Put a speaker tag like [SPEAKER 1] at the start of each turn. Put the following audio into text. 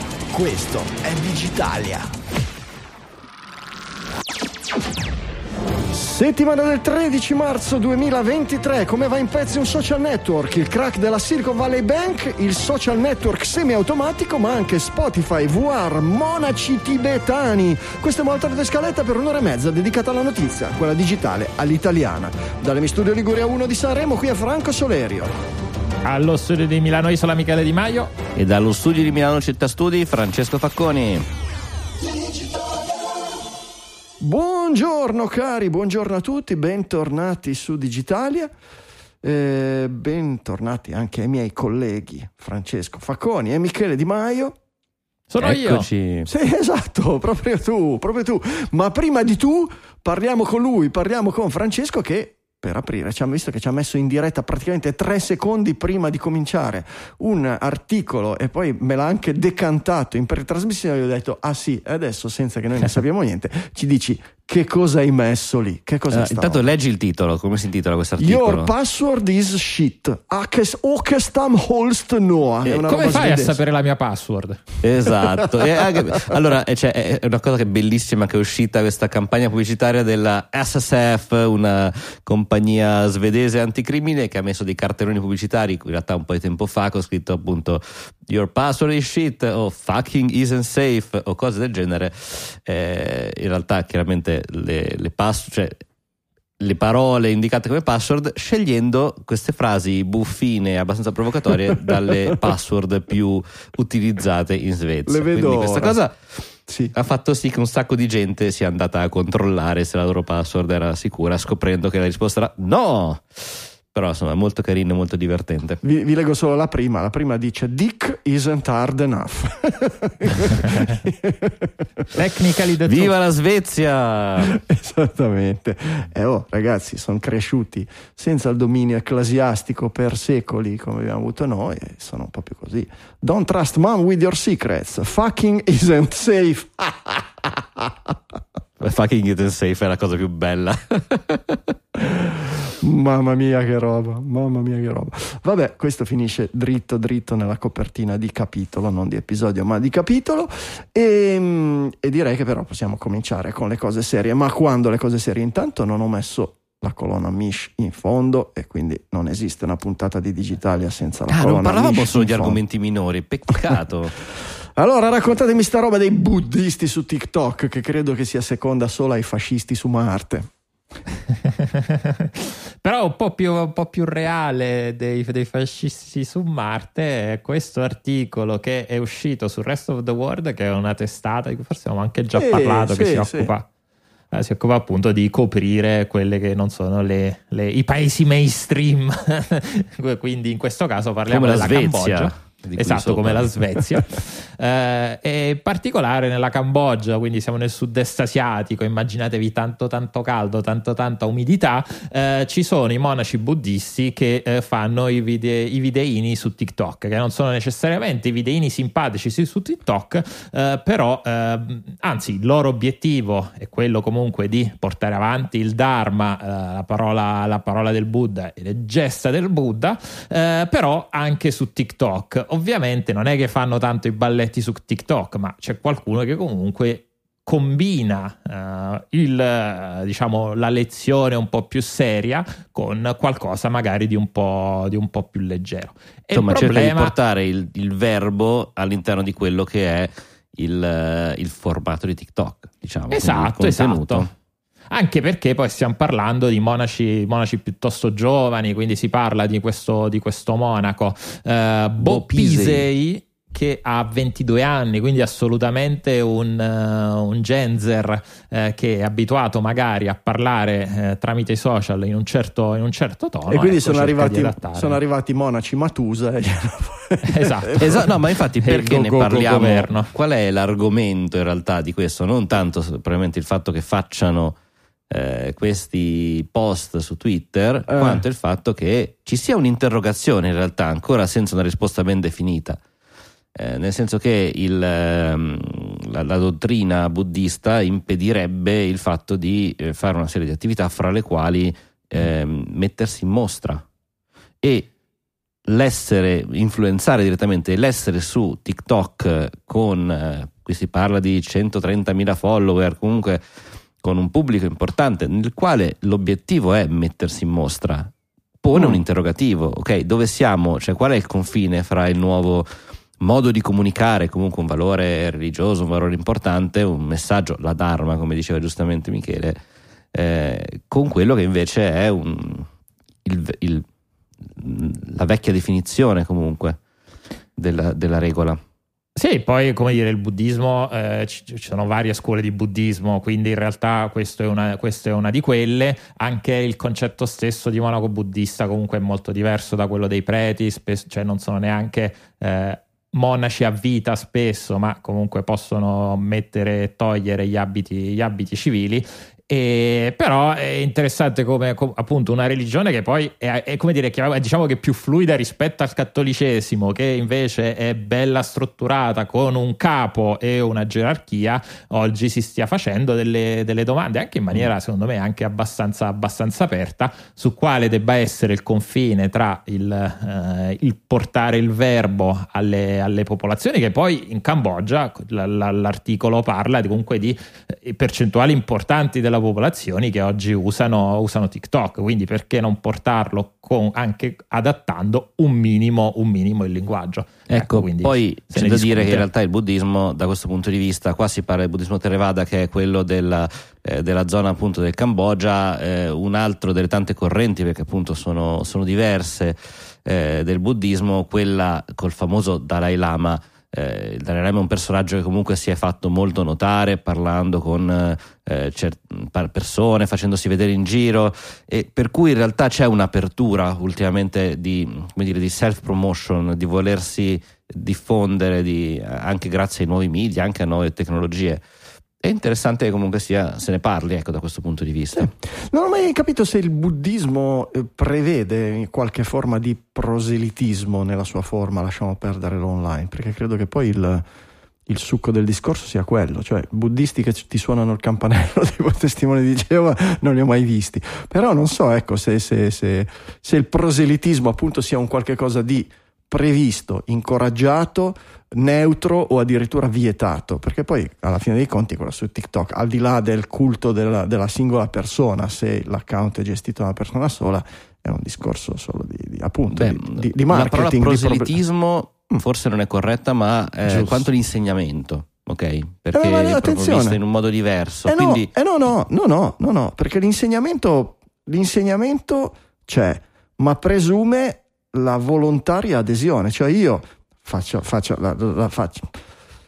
[SPEAKER 1] Questo è Digitalia. Settimana del 13 marzo 2023, come va in pezzi un social network? Il crack della Silicon Valley Bank, il social network semiautomatico, ma anche Spotify, VR, monaci tibetani. Questa è molta di scaletta per un'ora e mezza dedicata alla notizia, quella digitale, all'italiana. Dalle mi studio Liguria 1 di Sanremo, qui a Franco Solerio.
[SPEAKER 2] Allo studio di Milano Isola Michele Di Maio.
[SPEAKER 3] E dallo studio di Milano Città Studi Francesco Facconi.
[SPEAKER 1] Buongiorno cari, buongiorno a tutti, bentornati su Digitalia. Eh, bentornati anche ai miei colleghi Francesco Facconi e Michele Di Maio.
[SPEAKER 2] Sono
[SPEAKER 3] Eccoci.
[SPEAKER 2] io.
[SPEAKER 1] Sì, esatto, proprio tu, proprio tu. Ma prima di tu parliamo con lui, parliamo con Francesco che per aprire, ci ha visto che ci ha messo in diretta praticamente tre secondi prima di cominciare un articolo e poi me l'ha anche decantato in pretrasmissione. Io ho detto: Ah sì, e adesso senza che noi ne sappiamo niente, ci dici che cosa hai messo lì? Che cosa
[SPEAKER 3] Uh, intanto
[SPEAKER 1] roba?
[SPEAKER 3] leggi il titolo, come si intitola questo articolo?
[SPEAKER 1] Your password is shit. Okestam Holst Noah. È
[SPEAKER 3] Eh,
[SPEAKER 1] una
[SPEAKER 2] Come fai a sapere la mia password?
[SPEAKER 3] Esatto. E anche- allora, eh, cioè, è una cosa che è bellissima che è uscita questa campagna pubblicitaria della SSF, una compagnia svedese anticrimine che ha messo dei cartelloni pubblicitari in realtà un po' di tempo fa con scritto appunto Your password is shit o fucking isn't safe o cose del genere. Eh, in realtà chiaramente le, le pass- cioè, le parole indicate come password scegliendo queste frasi buffine abbastanza provocatorie dalle password più utilizzate in Svezia.
[SPEAKER 1] Le vedo
[SPEAKER 3] Quindi questa
[SPEAKER 1] ora.
[SPEAKER 3] cosa
[SPEAKER 1] Sì.
[SPEAKER 3] ha fatto sì che un sacco di gente sia andata a controllare se la loro password era sicura, scoprendo che la risposta era no. Però insomma è molto carino e molto divertente.
[SPEAKER 1] Vi, vi leggo solo la prima. La prima dice: Dick isn't hard enough.
[SPEAKER 2] Technically the
[SPEAKER 3] Viva la Svezia!
[SPEAKER 1] Esattamente. E oh, ragazzi, sono cresciuti senza il dominio ecclesiastico per secoli come abbiamo avuto noi. e Sono proprio così. Don't trust mom with your secrets. Fucking isn't safe.
[SPEAKER 3] Fucking Get Safe è la cosa più bella.
[SPEAKER 1] Mamma mia che roba, mamma mia che roba. Vabbè, questo finisce dritto dritto nella copertina di capitolo, non di episodio, ma di capitolo. E, mm, e direi che però possiamo cominciare con le cose serie. Ma quando le cose serie? Intanto non ho messo la colonna Mish in fondo e quindi non esiste una puntata di Digitalia senza la
[SPEAKER 3] Ah,
[SPEAKER 1] colonna
[SPEAKER 3] non parlavamo
[SPEAKER 1] Mish
[SPEAKER 3] solo di argomenti minori, peccato.
[SPEAKER 1] Allora raccontatemi sta roba dei buddisti su TikTok che credo che sia seconda solo ai fascisti su Marte.
[SPEAKER 2] Però un po' più, un po' più reale dei, dei fascisti su Marte è questo articolo che è uscito sul Rest of the World, che è una testata di cui forse abbiamo anche già
[SPEAKER 1] Sì,
[SPEAKER 2] parlato, che
[SPEAKER 1] sì,
[SPEAKER 2] si
[SPEAKER 1] sì.
[SPEAKER 2] occupa, eh, si occupa appunto di coprire quelle che non sono le- le- i paesi mainstream. Quindi in questo caso parliamo della
[SPEAKER 3] Svezia,
[SPEAKER 2] Cambogia. Esatto, come la Svezia. Eh, e in particolare nella Cambogia, quindi siamo nel sud-est asiatico, immaginatevi tanto tanto caldo, tanto tanta umidità, eh, ci sono i monaci buddisti che eh, fanno i, vide- i videini su TikTok, che non sono necessariamente i videini simpatici su TikTok, eh, però ehm, anzi il loro obiettivo è quello comunque di portare avanti il Dharma, eh, la, parola, la parola del Buddha e le gesta del Buddha, eh, però anche su TikTok. Ovviamente non è che fanno tanto i balletti su TikTok, ma c'è qualcuno che comunque combina eh, il, diciamo, la lezione un po' più seria con qualcosa magari di un po', di un po più leggero. E
[SPEAKER 3] Insomma,
[SPEAKER 2] il
[SPEAKER 3] cerca di
[SPEAKER 2] problema-
[SPEAKER 3] portare il, il verbo all'interno di quello che è il, eh, il formato di TikTok, diciamo.
[SPEAKER 2] Esatto, esatto. Anche perché poi stiamo parlando di monaci, monaci piuttosto giovani, quindi si parla di questo, di questo monaco eh, Bo Pisei che ha 22 anni, quindi assolutamente un, eh, un genzer eh, che è abituato magari a parlare eh, tramite i social in un certo, in un certo tono.
[SPEAKER 1] e quindi
[SPEAKER 2] ecco,
[SPEAKER 1] sono, arrivati, sono arrivati i monaci Matusa. e-
[SPEAKER 2] Esatto.
[SPEAKER 3] Esatto, no, ma infatti perché ne
[SPEAKER 2] go- go- go-
[SPEAKER 3] parliamo?
[SPEAKER 2] governo.
[SPEAKER 3] Qual è l'argomento in realtà di questo? Non tanto probabilmente il fatto che facciano eh, questi post su Twitter,
[SPEAKER 1] Eh.
[SPEAKER 3] quanto il fatto che ci sia un'interrogazione in realtà ancora senza una risposta ben definita. Eh, nel senso che il, ehm, la, la dottrina buddista impedirebbe il fatto di eh, fare una serie di attività fra le quali ehm, mettersi in mostra e l'essere, influenzare direttamente l'essere su TikTok con, eh, qui si parla di 130.000 follower, comunque con un pubblico importante nel quale l'obiettivo è mettersi in mostra, pone
[SPEAKER 1] Mm.
[SPEAKER 3] un interrogativo, ok, dove siamo, cioè qual è il confine fra il nuovo modo di comunicare, comunque un valore religioso, un valore importante, un messaggio, la Dharma, come diceva giustamente Michele, eh, con quello che invece è un, il- il- la vecchia definizione comunque della, della regola.
[SPEAKER 2] Sì, poi come dire, il buddismo, eh, ci, ci sono varie scuole di buddismo, quindi in realtà questo è questa è una di quelle. Anche il concetto stesso di monaco buddista comunque è molto diverso da quello dei preti, spesso, cioè non sono neanche eh, monaci a vita spesso, ma comunque possono mettere e togliere gli abiti, gli abiti civili. E, però è interessante come com- appunto una religione che poi è, è come dire chiam- diciamo che è più fluida rispetto al cattolicesimo che invece è bella strutturata con un capo e una gerarchia oggi si stia facendo delle, delle domande anche in maniera secondo me anche abbastanza, abbastanza aperta su quale debba essere il confine tra il, eh, il portare il verbo alle, alle popolazioni che poi in Cambogia la- la- l'articolo parla comunque di eh, percentuali importanti della popolazione che oggi usano, usano TikTok, quindi perché non portarlo con, anche adattando un minimo, un minimo il linguaggio?
[SPEAKER 3] Ecco,
[SPEAKER 2] quindi
[SPEAKER 3] poi c'è da dire che
[SPEAKER 2] discute.
[SPEAKER 3] in realtà il buddismo, da questo punto di vista, qua si parla del buddismo Theravada, che è quello della, eh, della zona appunto del Cambogia, eh, un altro delle tante correnti, perché appunto sono, sono diverse eh, del buddismo, quella col famoso Dalai Lama. Eh, il Dalai Lama è un personaggio che comunque si è fatto molto notare parlando con eh, cer- persone, facendosi vedere in giro, e per cui in realtà c'è un'apertura ultimamente di, dire, di self-promotion, di volersi diffondere di- anche grazie ai nuovi media, anche a nuove tecnologie. È interessante comunque sia, se ne parli ecco, da questo punto di vista.
[SPEAKER 1] Non ho mai capito se il buddismo eh, prevede qualche forma di proselitismo nella sua forma, lasciamo perdere l'online, perché credo che poi il, il succo del discorso sia quello, cioè buddisti che ti suonano il campanello tipo testimoni di Geova non li ho mai visti, però non so ecco se, se- se- se il proselitismo appunto sia un qualche cosa di previsto, incoraggiato, neutro o addirittura vietato, perché poi alla fine dei conti quello su TikTok, al di là del culto della, della singola persona, se l'account è gestito da una persona sola, è un discorso solo di, di- appunto
[SPEAKER 3] Beh,
[SPEAKER 1] di, di- di
[SPEAKER 3] la
[SPEAKER 1] marketing.
[SPEAKER 3] parola proselitismo
[SPEAKER 1] Mm.
[SPEAKER 3] forse non è corretta, ma eh, quanto l'insegnamento, ok? Perché
[SPEAKER 1] Eh, ma
[SPEAKER 3] proprio
[SPEAKER 1] attenzione.
[SPEAKER 3] visto in un modo diverso.
[SPEAKER 1] Eh no,
[SPEAKER 3] quindi
[SPEAKER 1] eh no, no, no, no, no, no, perché l'insegnamento, l'insegnamento c'è, ma presume la volontaria adesione, cioè io faccio, faccio, la, la faccio,